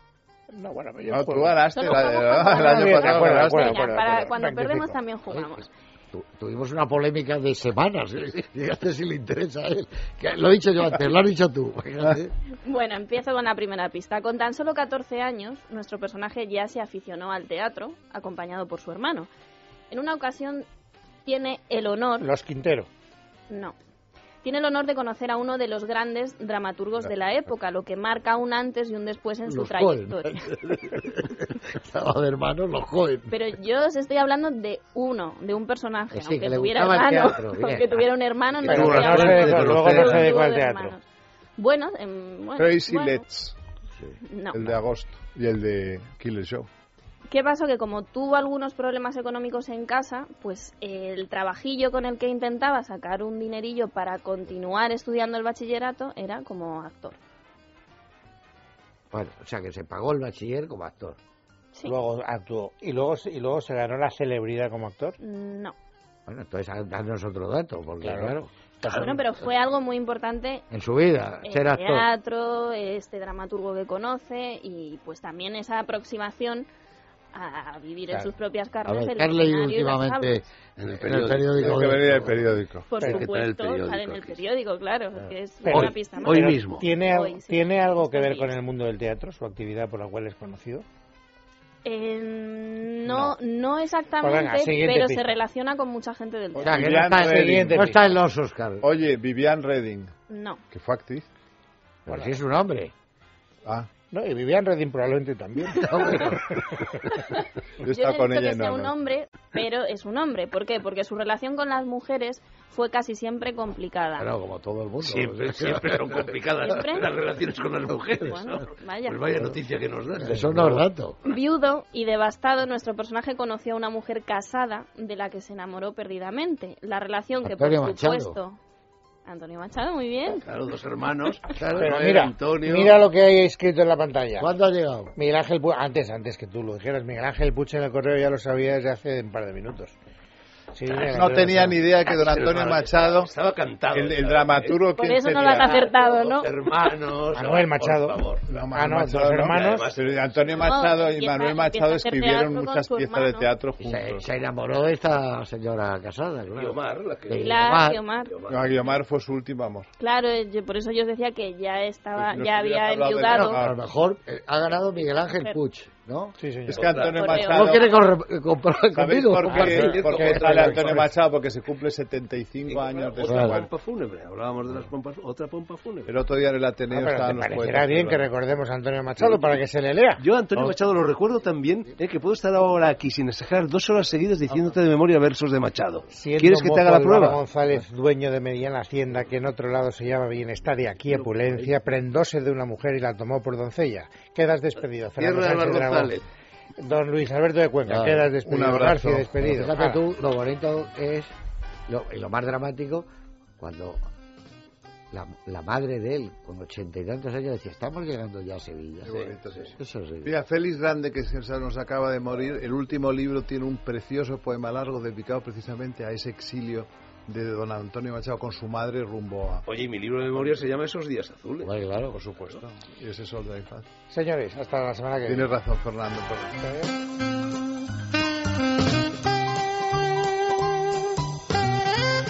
No, bueno, pero yo No, juego. tú ganaste Solo Este, la de- jugamos con el año cuatro. pasado. Bueno, ganaste. bueno, Venga, bueno, para bueno, cuando magnífico. perdemos también jugamos. Tu- Tuvimos una polémica de semanas. ¿eh? Fíjate si le interesa a él. Que lo he dicho yo antes, lo has dicho tú. fíjate. Bueno, empiezo con la primera pista. Con tan solo 14 años, nuestro personaje ya se aficionó al teatro, acompañado por su hermano. En una ocasión tiene el honor Los Quintero. No. Tiene el honor de conocer a uno de los grandes dramaturgos de la época, lo que marca un antes y un después en su Los Cohen. trayectoria. Estaba de hermanos, los Cohen. Pero yo os estoy hablando de uno, de un personaje, Sí, aunque que le tuviera gustaba el hermano, teatro, bien. aunque tuviera un hermano, no Pero estoy no hablando se de dedicó, un luego no se dúo dedicó de al teatro. hermanos. Bueno, em, bueno, Crazy bueno, Let's, no. el de agosto y el de Killer Show. ¿Qué pasó? Que como tuvo algunos problemas económicos en casa, pues eh, el trabajillo con el que intentaba sacar un dinerillo para continuar estudiando el bachillerato era como actor. Bueno, o sea que se pagó el bachiller como actor. Sí. Luego actuó. Y luego, se- y luego se ganó la celebridad como actor. No. Bueno, entonces danos otro dato, porque Claro. claro, Bueno, pero fue algo muy importante en su vida, el ser actor. eh, teatro, este dramaturgo que conoce y pues también esa aproximación a vivir en Claro. sus propias A carnes ver, el ¿qué has leído escenario y las últimamente tablas. En en el el periódico. periódico? Tiene que venir el de- periódico. Por Pero- que trae el supuesto, sale en periódico el aquí. periódico, claro, que es Pero- una pista más. Hoy mismo. ¿Tiene, al- Hoy, sí. ¿Tiene algo que ver Sí. con el mundo del teatro, su actividad por la cual es conocido? Eh, no, no exactamente, Pues venga, siguiente pero pista. se relaciona con mucha gente del O teatro. sea, que no Julián está, Redding. no está en los Oscars. Oye, Vivian Redding, No, que fue actriz. Pero si Pues es un hombre. Ah, No, y Vivian Redding probablemente también. yo yo no he estaba dicho con ella que en sea un Ana. hombre, pero es un hombre. ¿Por qué? Porque su relación con las mujeres fue casi siempre complicada. Claro, como todo el mundo. Siempre, siempre son complicadas ¿Siempre? las relaciones con las mujeres. Bueno, ¿no? vaya. Pues vaya noticia que nos das. Eso no es dato. Viudo y devastado, nuestro personaje conoció a una mujer casada de la que se enamoró perdidamente. La relación que, por Antonio Machado. supuesto... Antonio Machado, muy bien. Claro, dos hermanos. Claro, Pero Noel, mira, Antonio. mira lo que hay escrito en la pantalla. ¿Cuándo ha llegado? Miguel Ángel Puch, antes, antes que tú lo dijeras, Miguel Ángel Puch en el correo ya lo sabía desde hace un par de minutos. Sí, Ah, mira, No lo tenía sabe. ni idea que don Pero Antonio madre, Machado, Estaba cantado. el, el ¿sabes? dramaturgo Por que eso no lo has sería- acertado, ¿no? Dos Hermanos. Manuel Machado. Por favor. No, Ah, no, Manuel Machado, dos ¿no? hermanos. Además, el de Antonio Machado y empieza- empieza Manuel a Machado hacer escribieron teatro con muchas su piezas de hermano. teatro Y Se, juntos. se enamoró de esta señora casada, Y claro. Omar, la que... Sí. Pilar, Omar. Omar. No, Guiomar fue su último amor. Claro, eh, yo- por eso yo os decía que ya estaba, Pues si no ya había hubieras hablado de enviudado. A Claro. lo mejor eh, ha ganado Miguel Ángel Puch, ¿no? Sí, señor. Es que Antonio Correo. Machado... ¿No quiere corre- comparar ¿Sabéis conmigo? por qué, Claro. por qué Claro. sale Antonio Claro. Machado? Porque se cumple 75 años de Otra esta Claro. muerte. pompa fúnebre. Hablábamos de las pompas. Otra pompa fúnebre. El otro día en el Ah, Ateneo pero te estaban los parecerá poetas. bien que recordemos a Antonio Machado para que se le lea. Yo, Antonio Machado, lo recuerdo también, eh, que puedo estar ahora aquí sin exagerar dos horas seguidas diciéndote de memoria versos de Machado. Siendo ¿Quieres que te mozo haga la Álvaro prueba? González, dueño de mediana hacienda, que en otro lado se llama Bienestar y aquí Apulencia, prendóse de una mujer y la tomó por doncella. Quedas despedido. Fernando Tierra de Álvaro Sánchez Dragón. González. Don Luis Alberto de Cuenca, Claro. quedas despedido. Un abrazo. García, despedido. Pero ah. fíjate Ala. tú, lo bonito es, lo- y lo más dramático, cuando la, la madre de él, con ochenta y tantos años, decía, estamos llegando ya a Sevilla. Qué bonito es eso. Eso es Mira, Félix Grande, que se nos acaba de morir, el último libro tiene un precioso poema largo dedicado precisamente a ese exilio de don Antonio Machado con su madre rumbo a... Oye, y mi libro de memoria se llama Esos días azules. Bueno, claro. Por supuesto. Y ese sol de la infancia. Señores, hasta la semana que viene. Tienes razón, Fernando. pero-